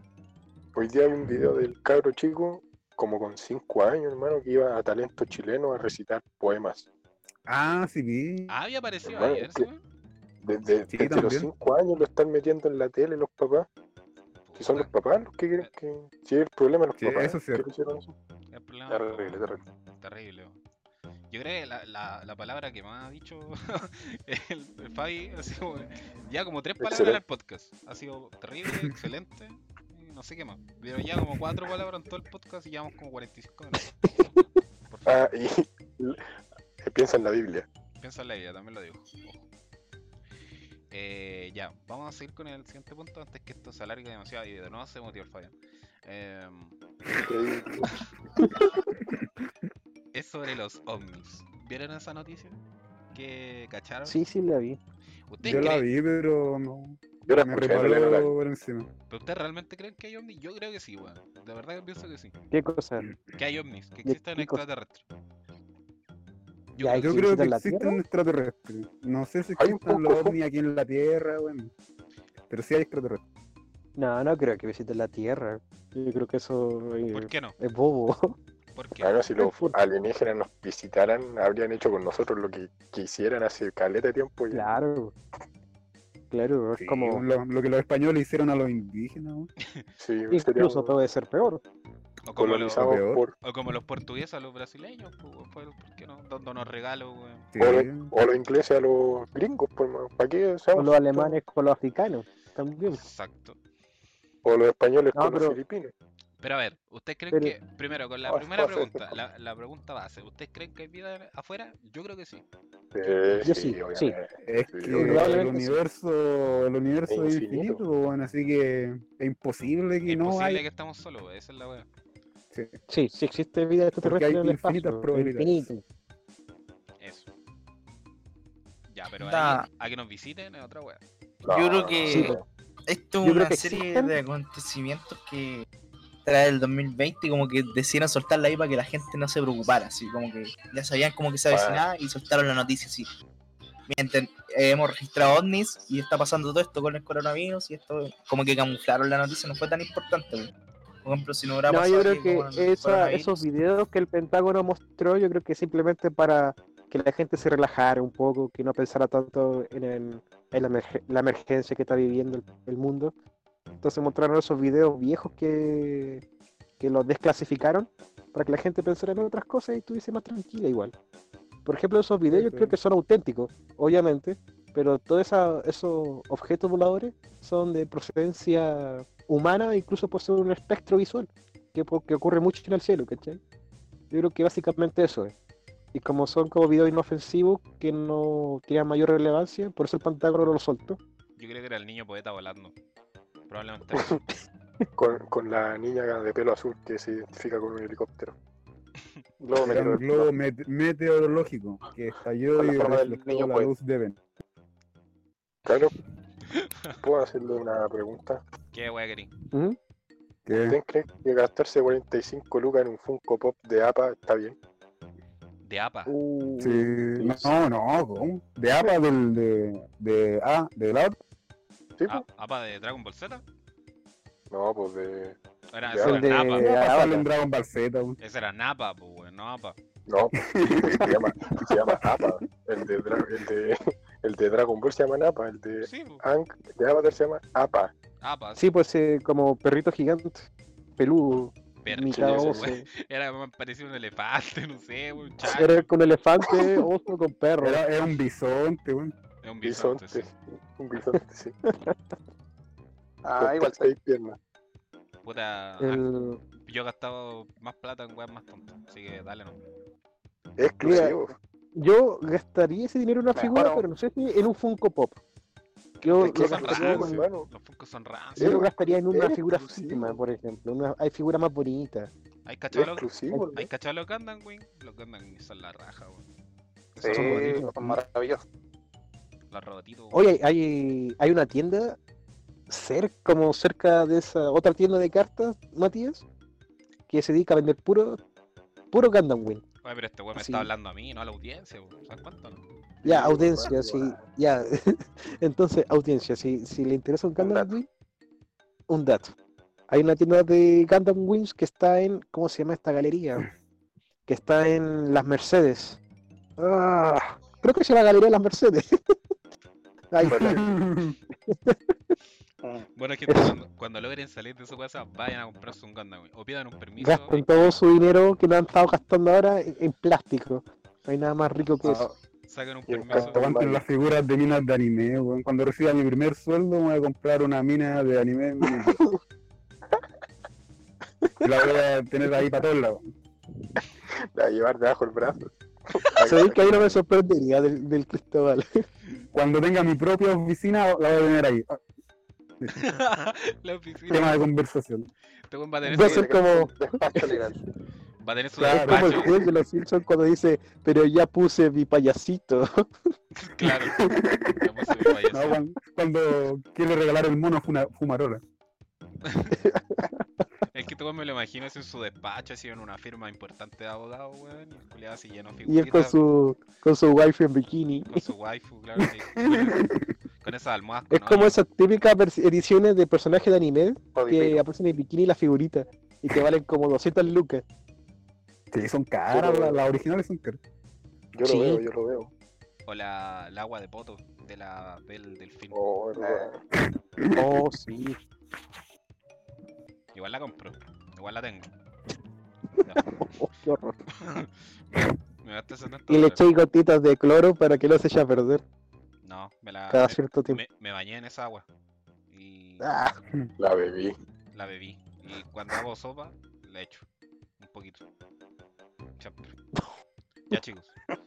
hoy día hay un video del cabro chico, como con 5 años, hermano, que iba a talento chileno a recitar poemas. ah, sí vi. Ah, había aparecido Hermano, ayer, es ¿sí? que- weón? Desde, Sí, desde los también. 5 años lo están metiendo en la tele los papás. Si son los Puta, papás los que quieren que. Si es el problema de los Sí, papás. eso es que cierto. hicieron eso. el problema, Terrible, weón. terrible. Terrible. weón. Yo creo que la, la, la palabra que más ha dicho el, el Fabi ha sido ya como tres palabras en el Excelente. podcast. Ha sido terrible, excelente, y no sé qué más. Pero ya como cuatro palabras en todo el podcast y llevamos como 45 minutos. Por favor, Ah, y y piensa en la Biblia. piensa en la vida, también lo digo. Ojo. Eh, ya, vamos a seguir con el siguiente punto antes que esto se alargue demasiado y de nuevo se motiva el Fabián. Em, Increíble. es sobre los ovnis. ¿Vieron esa noticia? ¿Qué cacharon? Sí, sí, la vi. ¿Ustedes Yo la creen- vi, pero no. Yo la Me escuché, no, no la vi. reparó por encima. ¿Pero ustedes realmente creen que hay ovnis? Yo creo que sí, weón. De verdad que pienso que sí. ¿Qué cosa? Mm. Que hay ovnis, que ¿Y existen qué cosa? extraterrestres. Ya, creo ¿y Yo si creo que visitan la existen Tierra? extraterrestres. No sé si Hay un existen poco, los ovnis aquí en la Tierra, bueno. Pero sí hay extraterrestres. No, no creo que visiten la Tierra. Yo creo que eso eh, ¿Por qué no? es bobo. ¿Por qué? Claro, si los alienígenas nos visitaran, habrían hecho con nosotros lo que quisieran hace caleta de tiempo. ya. Claro. Claro, es Sí, como... lo, lo que los españoles hicieron a los indígenas, weón. Sí, Incluso seríamos puede ser peor. O como, los, colonizados peor. por o como los portugueses a los brasileños, pues, weón, pues, ¿por qué no? Dándonos regalos, weón. Sí. Pobre- o los ingleses a los gringos, ¿para qué? O seamos los alemanes con los africanos también. Exacto. O los españoles No, con pero- los filipinos. Pero a ver, ¿ustedes creen Pero- que. Primero, con la Ah, primera fácil. pregunta, la, la pregunta base, ¿ustedes creen que hay vida afuera? Yo creo que sí. Eh, Yo sí, sí. Es Sí, que probablemente el sí. universo, el universo Es es infinito. infinito, weón, así que es imposible que Es no posible haya que estamos solos, weón, esa es la weá. Sí. Sí, sí existe vida Porque extraterrestre hay en el infinitas espacio. probabilidades. Infinito. Eso. Pero Da. ahí- a que nos visiten es otra wea. Yo creo que Sí, po. esto es Yo creo una que serie existen. de acontecimientos que trae el 2020 y como que decidieron soltarla ahí para que la gente no se preocupara, así como que ya sabían como que se Bueno. avecinaba y soltaron la noticia así. Mienten, eh, hemos registrado ovnis y está pasando todo esto con el coronavirus y esto como que camuflaron la noticia, no fue tan importante. güey. Por ejemplo, si no hubiera No, pasado yo que creo que con el esa- coronavirus- esos videos que el Pentágono mostró, yo creo que simplemente para que la gente se relajara un poco, que no pensara tanto en, el- en la, emerge- la emergencia que está viviendo el, el mundo. Entonces mostraron esos videos viejos que, que los desclasificaron para que la gente pensara en otras cosas y estuviese más tranquila igual. Por ejemplo, esos videos yo sí. creo que son auténticos, obviamente, pero todos esa- esos objetos voladores son de procedencia humana, incluso poseen un espectro visual que, po- que ocurre mucho en el cielo, ¿cachai? Yo creo que básicamente eso es. Y como son como videos inofensivos que no tienen mayor relevancia, por eso el Pentágono lo soltó. Yo creo que era el niño poeta volando. Probablemente. Con, con la niña de pelo azul que se identifica con un helicóptero. Globo Era un meteorológico. globo met- meteorológico que estalló Con la y forma del niño reflejó la poeta. luz de Ben. Claro. ¿Puedo hacerle una pregunta? ¿Qué wea querí? Ujú. Que ¿Ustedes creen que gastarse 45 lucas en un Funko Pop de APA está bien? De APA. Uh. sí. No, no, ¿cómo? De APA del de, de ah, de la otra. ¿Sí? Ah, pues? ¿APA de Dragon Ball Z? No, pues de. Era, Ya. ese era El de- Napa. Eh, Ah, Avatar. sale en Dragon Ball Z, weón. Ese era Napa, pues, weón, no APA. No, pues, se llama, se llama APA. El de, Dra- el, de, el de Dragon Ball se llama Napa. El de Sí, pues, Ang de Avatar se llama APA. APA. Eh, Sí, pues eh, como perrito gigante, peludo, Verga, mitad ese ese oso. weón. Era más parecido a un elefante, no sé, weón, un chaco. Era con elefante, oso con perro. Era, era un bisonte, weón. Es un bisonte. Bisonte. sí. Un bisonte, sí. Ah, igual Con seis piernas. Puta, El- yo he gastado más plata en weas más tontas. Así que dale, no. Es exclusivo. Yo gastaría ese dinero en una Mejor figura, aún. pero no sé si en un Funko Pop. Yo Es que lo es gastaría, exclusivo, con- hermano. Los Funkos son yo rancios. lo gastaría en una Es figura exclusivo. física, por ejemplo. una- hay figuras más bonitas. ¿Hay Es cachado los, exclusivo. ¿hay cachado los Gundam, weón? Los Gundam Wing son la raja, weón. Sí, Son bonitos, son maravillosos. los robotitos, weón. Oye, hay, hay una tienda cer- como cerca de esa otra tienda de cartas, Matías, que se dedica a vender puro, puro Gundam Wing. Oye, pero este weón me Así. está hablando a mí, no a la audiencia, weón. ¿Sabes cuánto? no? Ya, Sí, audiencia, bueno, sí, bueno. ya. Entonces, audiencia, si, si le interesa un Gundam dato. Wing, un dato. Hay una tienda de Gundam Wings que está en, ¿cómo se llama esta galería? Que está en Las Mercedes. Ah, creo que se llama Galería Las Mercedes. Ahí. Mm. Bueno, es que cuando, cuando logren salir de su casa, vayan a comprarse un Gundam, weón. O pidan un permiso. gastan todo su dinero que no han estado gastando ahora en, en plástico. No hay nada más rico que eso. Saquen un Y un permiso. cartón. Aguanten las figuras de minas de anime, weón. Cuando reciba mi primer sueldo, voy a comprar una mina de anime. en mi vida. Y la voy a tener ahí para todos lados. La llevar debajo del brazo. Sabéis que ahí no me sorprendería del, del Cristóbal. Cuando tenga mi propia oficina, la voy a tener ahí. Ah, la oficina. Tema de conversación. Este weón va a tener Va a su- ser como, Despacho legal. Va a tener su Claro. como el despacho. juez de los Simpsons cuando dice, pero ya puse mi payasito. Claro. Ya puse mi No, payaso. cuan- cuando quiere regalar el mono a una fumarola. Es que todo me lo imagino así en su despacho, así en una firma importante de abogado, weón. Y el culiao así lleno de Y él con figuritas, su, con su wife en bikini. con su waifu, claro. sí. Con- Con esas almohadas. Es con como hoyos. esas típicas vers- ediciones de personajes de anime que Jodipino. aparecen en bikini y la figurita. Y que valen como 200 lucas. Sí, son caras, Pero- la- las originales son caras. Yo lo Sí. veo, yo lo veo. O la, el agua de poto de la, del, del film. Oh, Eh, Ah. Oh, sí. Igual la compro. Igual la tengo. Oh, qué horror. Me gasté 70 Y le dólares. echáis gotitas de cloro para que no se eche a perder No, me la. cada Ah, me- cierto tiempo. me, me bañé en esa agua. Y Ah, la bebí. la bebí. Y cuando hago sopa, la echo. Un poquito. Siempre. Ya chicos.